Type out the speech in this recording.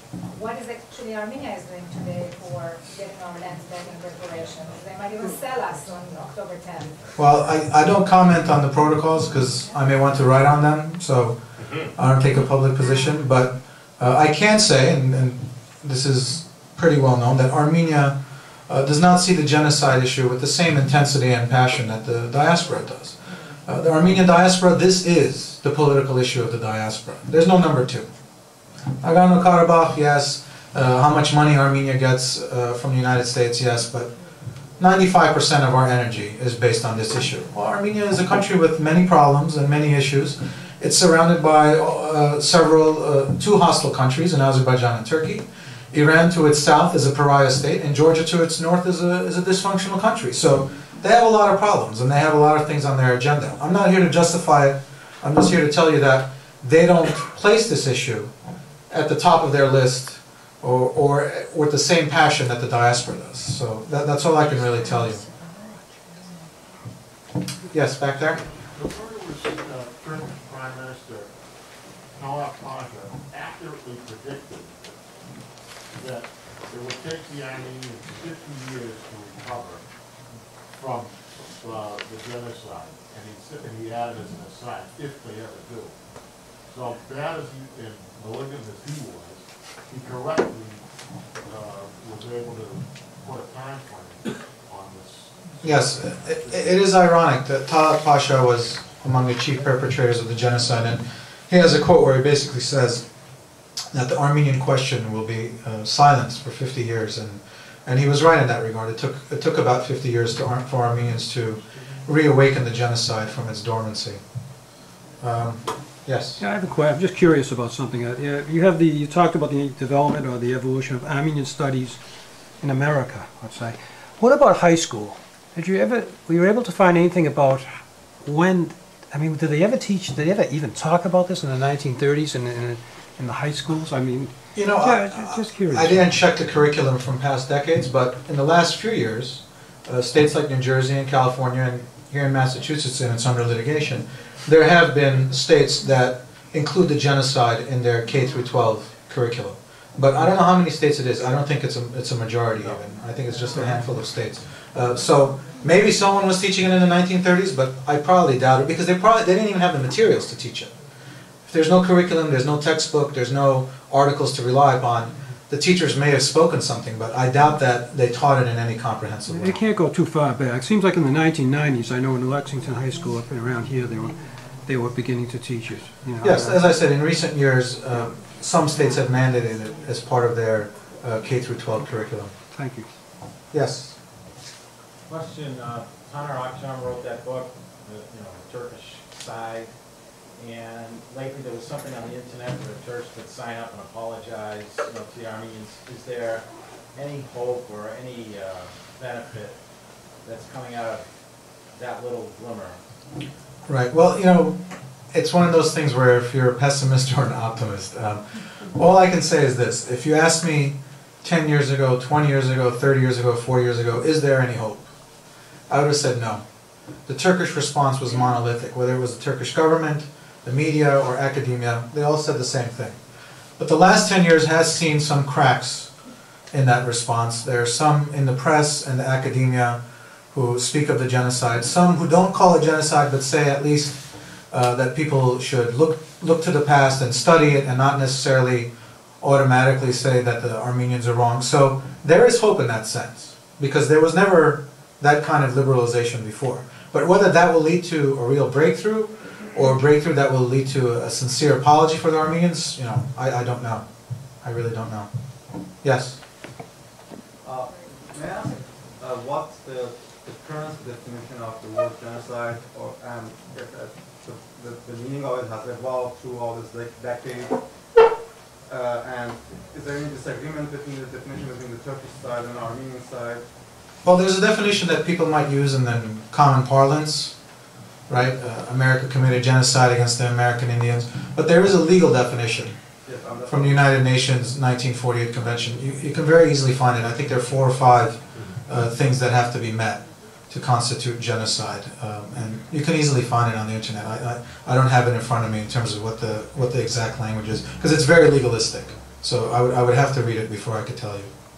What is actually Armenia is doing today for getting our lands back in reparations? They might even sell us on October 10th. Well, I, I don't comment on the protocols because I may want to write on them, so I don't take a public position. But uh, I can say, and, and this is pretty well known, that Armenia uh, does not see the genocide issue with the same intensity and passion that the diaspora does. Uh, the Armenian diaspora, this is the political issue of the diaspora. There's no number two. Nagorno-Karabakh, yes. Uh, how much money Armenia gets uh, from the United States, yes. But 95% of our energy is based on this issue. Well, Armenia is a country with many problems and many issues. It's surrounded by uh, several, uh, two hostile countries in Azerbaijan and Turkey. Iran to its south is a pariah state, and Georgia to its north is a, is a dysfunctional country. So they have a lot of problems, and they have a lot of things on their agenda. I'm not here to justify it. I'm just here to tell you that they don't place this issue at the top of their list or, or with the same passion that the diaspora does. So that, that's all I can really tell you. Yes, back there? The word was, uh, Turkish Prime Minister Pasha accurately predicted that it would take the Armenians fifty years to recover from, uh, the genocide. And he and he added as an aside, if they ever do. So bad as he, and malignant as he was, he correctly, uh, was able to put a time frame on this Yes, it, it is ironic that Talat Pasha was among the chief perpetrators of the genocide, and he has a quote where he basically says that the Armenian question will be uh, silenced for 50 years, and, and he was right in that regard. It took, it took about 50 years to, for Armenians to reawaken the genocide from its dormancy. Um, yes? Yeah, I have a question. I'm just curious about something. Uh, You have the, you talked about the development or the evolution of Armenian studies in America, let's say. What about high school? Did you ever, were you able to find anything about when, I mean, did they ever teach, did they ever even talk about this in the 1930s in, in, in the high schools? I mean, You know, Yeah, I, just curious. I didn't check the curriculum from past decades, but in the last few years, uh, states like New Jersey and California, and here in Massachusetts, and it's under litigation, there have been states that include the genocide in their K through 12 curriculum. But I don't know how many states it is. I don't think it's a, it's a majority even. I think it's just a handful of states. Uh, so maybe someone was teaching it in the 1930s, but I probably doubt it because they probably they didn't even have the materials to teach it. If there's no curriculum, there's no textbook, there's no articles to rely upon, the teachers may have spoken something, but I doubt that they taught it in any comprehensive way. it can't go too far back. Seems like in the 1990s, I know in Lexington High School up and around here, they were, they were beginning to teach it. you know. Yes, as I said, in recent years, uh, some states have mandated it as part of their uh, K through 12 curriculum. Thank you. Yes. Question, uh, Taner Akçam wrote that book, the, you know, the Turkish side. And lately there was something on the internet where the Turks could sign up and apologize, you know, to the Armenians. Is there any hope or any, uh, benefit that's coming out of that little glimmer? Right, well, you know, it's one of those things where if you're a pessimist or an optimist, um, all I can say is this, if you ask me ten years ago, twenty years ago, thirty years ago, four years ago, is there any hope? I would have said no. The Turkish response was monolithic, whether it was the Turkish government, the media, or academia, they all said the same thing. But the last ten years has seen some cracks in that response. There are some in the press and the academia who speak of the genocide, some who don't call it genocide but say at least uh, that people should look, look to the past and study it and not necessarily automatically say that the Armenians are wrong. So there is hope in that sense, because there was never that kind of liberalization before. But whether that will lead to a real breakthrough, or a breakthrough that will lead to a sincere apology for the Armenians, you know, I, I don't know. I really don't know. Yes? Uh, May I ask, uh, what's the, the current definition of the word genocide, or, and if uh, the, the, the meaning of it has evolved through all this dec- decade? Uh, and is there any disagreement between the definition between the Turkish side and the Armenian side? Well, there's a definition that people might use in the common parlance, right? Uh, America committed genocide against the American Indians, but there is a legal definition Yes, I'm the- from the United Nations 1948 Convention. You, you can very easily find it. I think there are four or five uh, things that have to be met to constitute genocide, um, and you can easily find it on the internet. I, I, I don't have it in front of me in terms of what the what the exact language is because it's very legalistic. So I would I would have to read it before I could tell you.